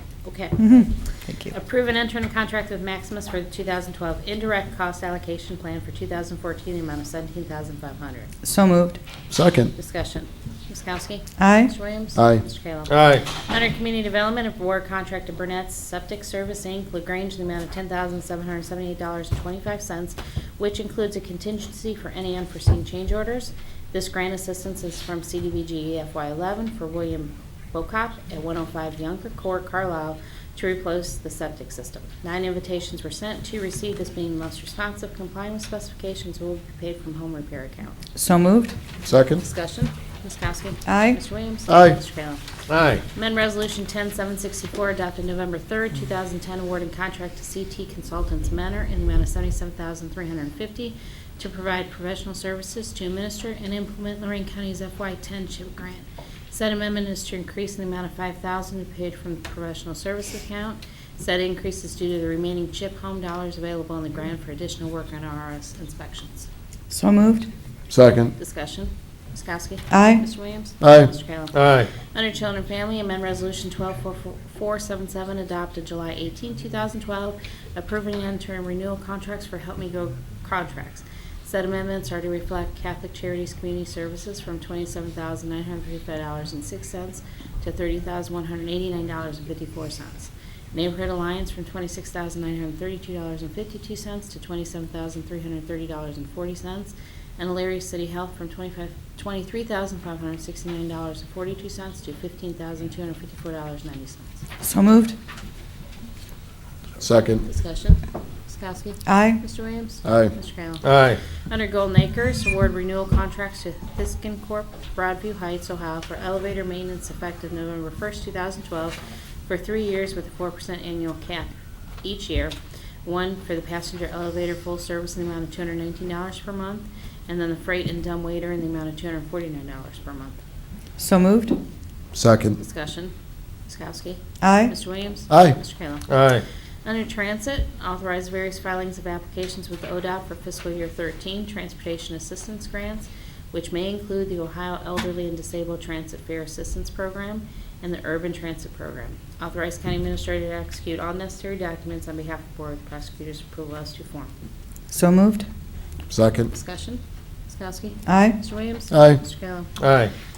Okay. Thank you. Approve and enter into contract with Maximus for the 2012 indirect cost allocation plan for 2014, the amount of 17500 So moved. Second, Discussion. Ms. Kowski? Aye. Mr. Williams? Aye. Mr. Kayla? Aye. Under Community Development, award contract to Burnett's Septic Service, Inc., LaGrange, in the amount of $10,778.25, which includes a contingency for any unforeseen change orders. This grant assistance is from CDBG FY11 for William Bocop at 105 Younger Court, Carlisle, to replace the septic system. Nine invitations were sent, two received as being the most responsive, complying with specifications, will be paid from home repair account. So moved. second, Discussion, Ms. Kowski. Aye. Mr. Williams. Aye. Mr. Kayla. Aye. Amend Resolution 10764 adopted November 3rd, 2010, awarding contract to CT Consultants Manor in the amount of 77350 to provide professional services to administer and implement Lorraine County's FY10 CHIP grant. Said amendment is to increase the amount of 5000 to be paid from the professional services account. Said increase is due to the remaining CHIP home dollars available in the grant for additional work on RS inspections. So moved. second, Discussion. Ms. Kowski. Aye. Mr. Williams. Aye. Mr. Kayla. Aye. Under Children and Family, amend Resolution 12477 adopted July 18, 2012, approving interim renewal contracts for Help Me Go contracts. Said amendments are to reflect Catholic Charities Community Services from $27,935.06 to $30,189.54. Neighborhood Alliance from $26,932.52 to $27,330.40 and Alariah City Health from 25 $23,569.42 to $15,254.90. So moved. second, Discussion, Ms. Kowski. Aye. Mr. Williams. Aye. Mr. Kayla. Aye. Under Golden Acres, award renewal contracts to Fiskin Corp., Broadview Heights, Ohio for elevator maintenance effective November 1st, 2012, for three years with a 4% annual cap each year. One for the passenger elevator full service in the amount of $219 per month, and then the freight and dumb waiter in the amount of $249 per month. So moved. second, Discussion. Ms. Kowski. Aye. Mr. Williams. Aye. Mr. Kayla. Aye. Under Transit, authorize various filings of applications with ODOT for fiscal year 13 transportation assistance grants, which may include the Ohio Elderly and Disabled Transit Fair Assistance Program and the Urban Transit Program. Authorize county administrator to execute all necessary documents on behalf of Board of Prosecutors' approval as to form. So moved. second, Discussion. Ms. Kowski. Aye. Mr. Williams. Aye. Mr. Kayla. Aye.